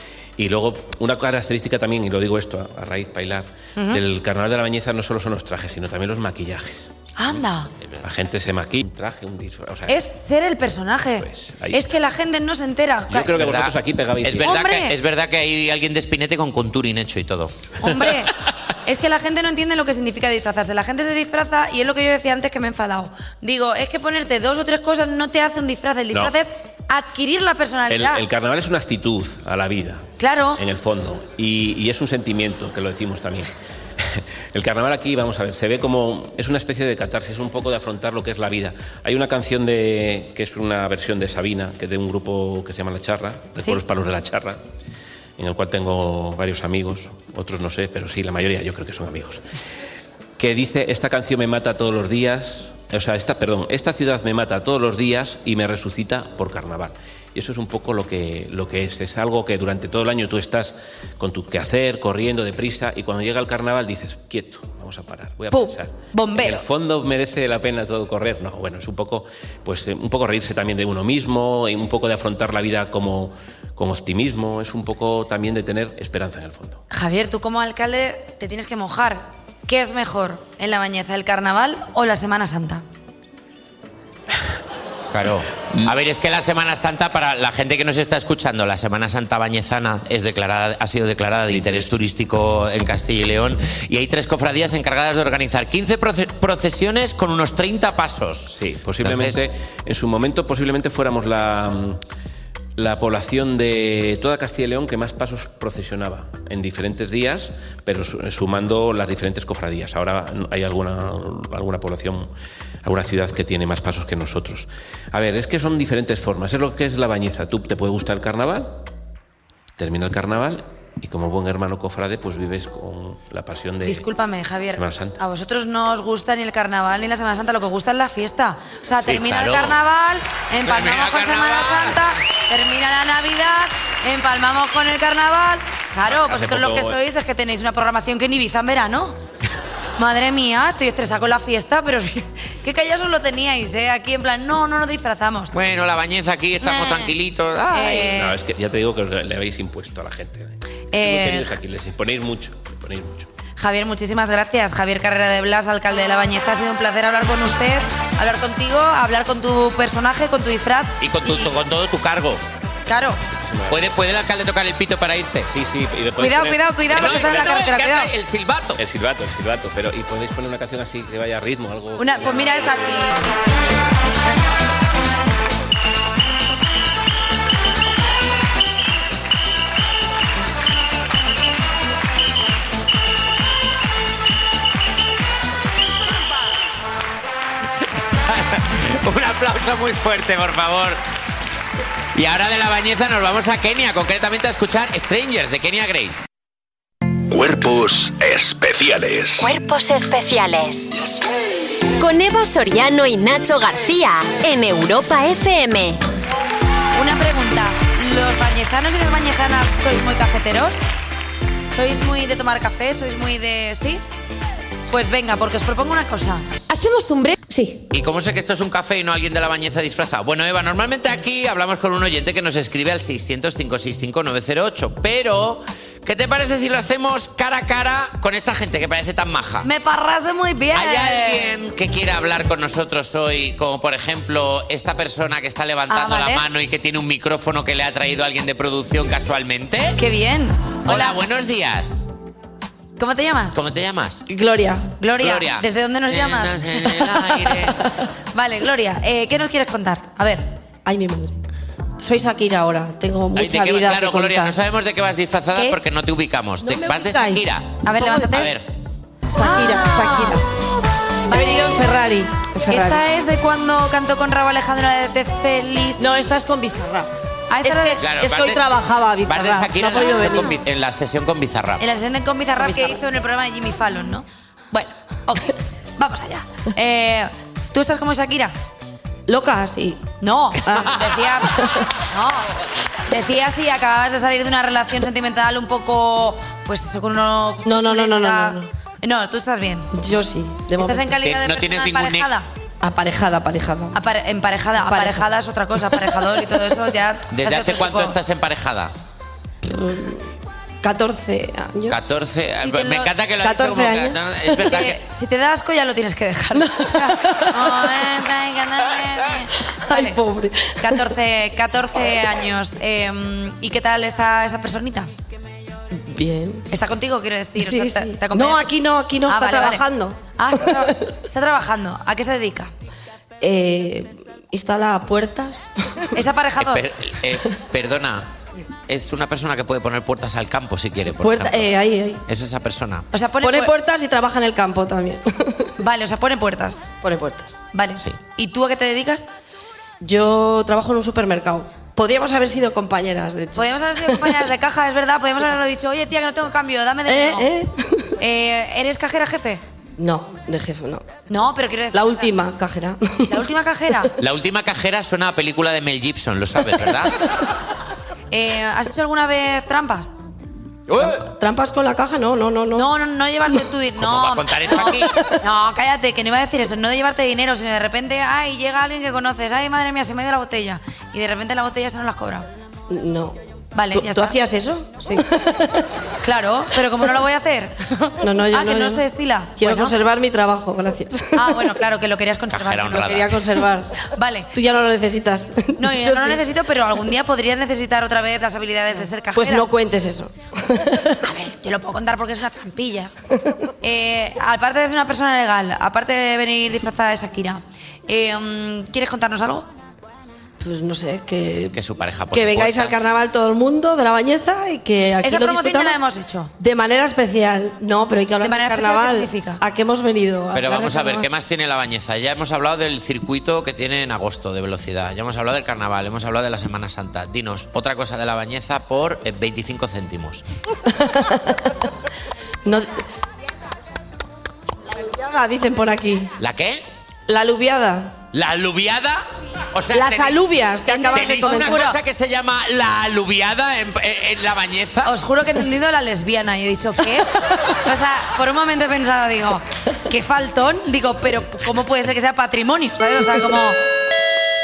Y luego, una característica también, y lo digo esto a, a raíz bailar, Ujú. del carnaval de la bañeza no solo son los trajes, sino también los maquillajes. Anda, La gente se maquilla, un traje, un disfraz. O sea, es ser el personaje. Pues ahí- es que la gente no se entera. Yo creo que vosotros aquí pegabais. Es bien. verdad, ¡Hombre! que, es verdad que hay alguien de espinete con conturing hecho y todo. Hombre, es que la gente no entiende lo que significa disfrazarse. La gente se disfraza y es lo que yo decía antes que me he enfadado. Digo, es que ponerte dos o tres cosas no te hace un disfraz. El disfraz No. es adquirir la El, personalidad. el carnaval es una actitud a la vida. Claro. En el fondo. Y, y es un sentimiento, que lo decimos también. El carnaval aquí, vamos a ver, se ve como. Es una especie de catarsis, un poco de afrontar lo que es la vida. Hay una canción de, que es una versión de Sabina, que es de un grupo que se llama La Charra, Recuerdo los Palos de la Charra, en el cual tengo varios amigos, otros no sé, pero sí, la mayoría yo creo que son amigos. Que dice: Esta canción me mata todos los días, o sea, esta, perdón, esta ciudad me mata todos los días y me resucita por carnaval. Y eso es un poco lo que, lo que es. Es algo que durante todo el año tú estás con tu quehacer, corriendo deprisa, y cuando llega el carnaval dices, quieto, vamos a parar, voy a Pum, pensar. bombero. ¿En el fondo merece la pena todo correr? No, bueno, es un poco, pues, eh, un poco reírse también de uno mismo, y un poco de afrontar la vida como, con optimismo, es un poco también de tener esperanza en el fondo. Javier, tú como alcalde te tienes que mojar. ¿Qué es mejor, en la bañeza, el carnaval o la Semana Santa? Claro. Mm. A ver, es que la Semana Santa, para la gente que nos está escuchando, la Semana Santa Bañezana es declarada, ha sido declarada de interés turístico en Castilla y León y hay tres cofradías encargadas de organizar 15 proce- procesiones con unos 30 pasos. Sí, posiblemente, en su momento, posiblemente fuéramos la, mm, la población de toda Castilla y León que más pasos procesionaba en diferentes días, pero su- eh, sumando las diferentes cofradías. Ahora no- hay alguna, alguna población, alguna ciudad que tiene más pasos que nosotros. A ver, es que son diferentes formas. Es lo que es la bañeza. Tú te puede gustar el carnaval, termina el carnaval Y como buen hermano cofrade, pues vives con la pasión de Discúlpame, Javier. Semana Santa. A vosotros no os gusta ni el carnaval ni la Semana Santa, lo que os gusta es la fiesta. O sea, Sí, termina el claro. carnaval, Termina empalmamos el con Semana Santa, termina la Navidad, empalmamos con el carnaval. Claro, Hace vosotros lo poco- que sois es que tenéis una programación que en Ibiza en verano. Madre mía, estoy estresada con la fiesta, pero qué callados lo teníais, ¿eh? Aquí en plan, no, no nos disfrazamos. Bueno, la bañeza aquí, estamos tranquilitos. Ay. Eh. No, es que ya te digo que os le habéis impuesto a la gente. Eh, Muy queridos aquí, les imponéis mucho, les imponéis mucho. Javier, muchísimas gracias. Javier Carrera de Blas, alcalde de La Bañeza. Ha sido un placer hablar con usted, hablar contigo, hablar con tu personaje, con tu disfraz. Y con, tu- tu- con todo tu cargo. Claro, ¿Puede, ¿Puede el alcalde tocar el pito para irse? Sí, sí. Y después Pues cuidado, poner- cuidado, cuidado, lo que está en la carretera, cuidado. El silbato. El silbato, el silbato. Pero, ¿y podéis poner una canción así que vaya a ritmo? algo Una, pues mira esta aquí. Un aplauso muy fuerte, por favor. Y ahora de la bañeza nos vamos a Kenia, concretamente a escuchar Strangers de Kenia Grace. Cuerpos especiales. Cuerpos especiales. Con Evo Soriano y Nacho García en Europa FM. Una pregunta. ¿Los bañezanos y las bañezanas sois muy cafeteros? ¿Sois muy de tomar café? ¿Sois muy de...? ¿Sí? Pues venga, porque os propongo una cosa. ¿Hacemos un break? Sí. ¿Y cómo sé que esto es un café y no alguien de la bañeza disfrazado? Bueno, Eva, normalmente aquí hablamos con un oyente que nos escribe al 600-565-908. Pero, ¿qué te parece si lo hacemos cara a cara con esta gente que parece tan maja? Me parrase muy bien. ¿Hay alguien que quiera hablar con nosotros hoy? Como por ejemplo esta persona que está levantando Ah, vale. la mano y que tiene un micrófono que le ha traído alguien de producción casualmente. Qué bien. Hola, buenos días. ¿Cómo te llamas? ¿Cómo te llamas? Gloria. Gloria. Gloria. ¿Desde dónde nos Eh, llamas? vale, Gloria, eh, ¿qué nos quieres contar? A ver. Ay, mi madre. Soy Shakira ahora. Tengo Ay, ¿de qué vas? claro, Gloria, no sabemos de qué vas disfrazada porque no te ubicamos. Te- vas de Shakira. A ver, levántate. A ver, Shakira, Shakira. He venido en Ferrari. Esta es de cuando cantó con Raúl Alejandro la de Te Feliz. No, esta es con Bizarra. Ah, esta es, claro, vas de- Vas de Shakira en, la sesión con, Bi- en la sesión con Bizarrap. En la sesión de con Bizarrap que hizo en el programa de Jimmy Fallon, ¿no? Bueno, ok, vamos allá. Eh, ¿Tú estás como Shakira? Loca, sí. No, Ah. decía. No. Decía si acababas de salir de una relación sentimental un poco. Pues eso, con uno. No, no, no, no, no, violenta. no, No, tú estás bien. Yo sí. De ¿Estás momento. en calidad Eh, de persona emparejada? Aparejada, aparejada. Apare- emparejada. Aparejada es otra cosa, aparejador y todo eso ya. ¿Desde hace hace otro cuánto tipo. estás emparejada? 14 años. 14. Y eh, Me te lo- encanta que lo has dicho 14 como que- años. no, no, Es verdad que. Eh, Si te da asco ya lo tienes que dejar. O sea, eh. Ay, pobre. 14, 14 años. eh, ¿Y qué tal está esa personita? Bien. ¿Está contigo, quiero decir? O sea, Sí, ¿te- sí. te acompaña? No, aquí no, aquí no, Ah, está vale, vale. trabajando. Ah, está, tra- está trabajando. ¿A qué se dedica? Eh, instala puertas. ¿Es aparejador? Per- eh, perdona, es una persona que puede poner puertas al campo si quiere. Por Puerta- ejemplo. eh, ahí, ahí. Es esa persona. O sea, pone, Pone puer- puertas y trabaja en el campo también. Vale, o sea, pone puertas. Pone puertas. Vale. ¿Y tú a qué te dedicas? Yo trabajo en un supermercado. Podríamos haber sido compañeras, de hecho. Podríamos haber sido compañeras de caja, es verdad. Podríamos haberlo dicho, oye, tía, que no tengo cambio, dame de Eh, nuevo. Eh, ¿Eres cajera jefe? No, de jefe no. No, pero quiero decir... La última cajera. La última cajera. La última cajera suena a película de Mel Gibson, lo sabes, ¿verdad? Eh, ¿Has hecho alguna vez trampas? Trampas con la caja, no, no, no, no. No, no, no llevarte tu dinero. No, va a contar eso no, aquí? No, cállate, que no iba a decir eso. No de llevarte dinero, sino de repente, ay, llega alguien que conoces, ay, madre mía, se me ha ido la botella. Y de repente la botella se no las cobra. No. Vale, ¿Tú, ya tú está. hacías eso? Sí. Claro, pero como no lo voy a hacer. No, no, yo ah, que no, no, yo se no. destila. Quiero Bueno. conservar mi trabajo, gracias. Ah, bueno, claro, que lo querías conservar. Lo quería conservar. Vale. Tú ya no lo necesitas. No, yo, Yo no lo sí. necesito, pero algún día podrías necesitar otra vez las habilidades de ser cajera. Pues no cuentes eso. Te lo puedo contar porque es una trampilla. Eh, aparte de ser una persona legal, aparte de venir disfrazada de Shakira, eh, mm, ¿quieres contarnos algo? pues no sé, que, que su pareja por que vengáis al carnaval todo el mundo de la bañeza y que aquí Esa lo promoción ya la disfrutamos hemos hecho. de manera especial. No, pero hay que hablar ¿De manera del especial qué carnaval. significa? ¿A qué hemos venido? Pero hablar vamos de a ver, carnaval. ¿qué más tiene la bañeza? Ya hemos hablado del circuito que tiene en agosto de velocidad, ya hemos hablado del carnaval, hemos hablado de la Semana Santa. Dinos, otra cosa de la bañeza por eh, 25 céntimos. No- La aluviada, dicen por aquí. ¿La qué? La aluviada. ¿La aluviada? O sea, Las tenéis- alubias que acabas de tenéis comer. una cosa que se llama la aluviada en, en la bañeza? Os juro que he entendido la lesbiana y he dicho, ¿qué? O sea, por un momento he pensado, digo, qué faltón. Digo, pero ¿cómo puede ser que sea patrimonio? ¿Sabes? O sea, como.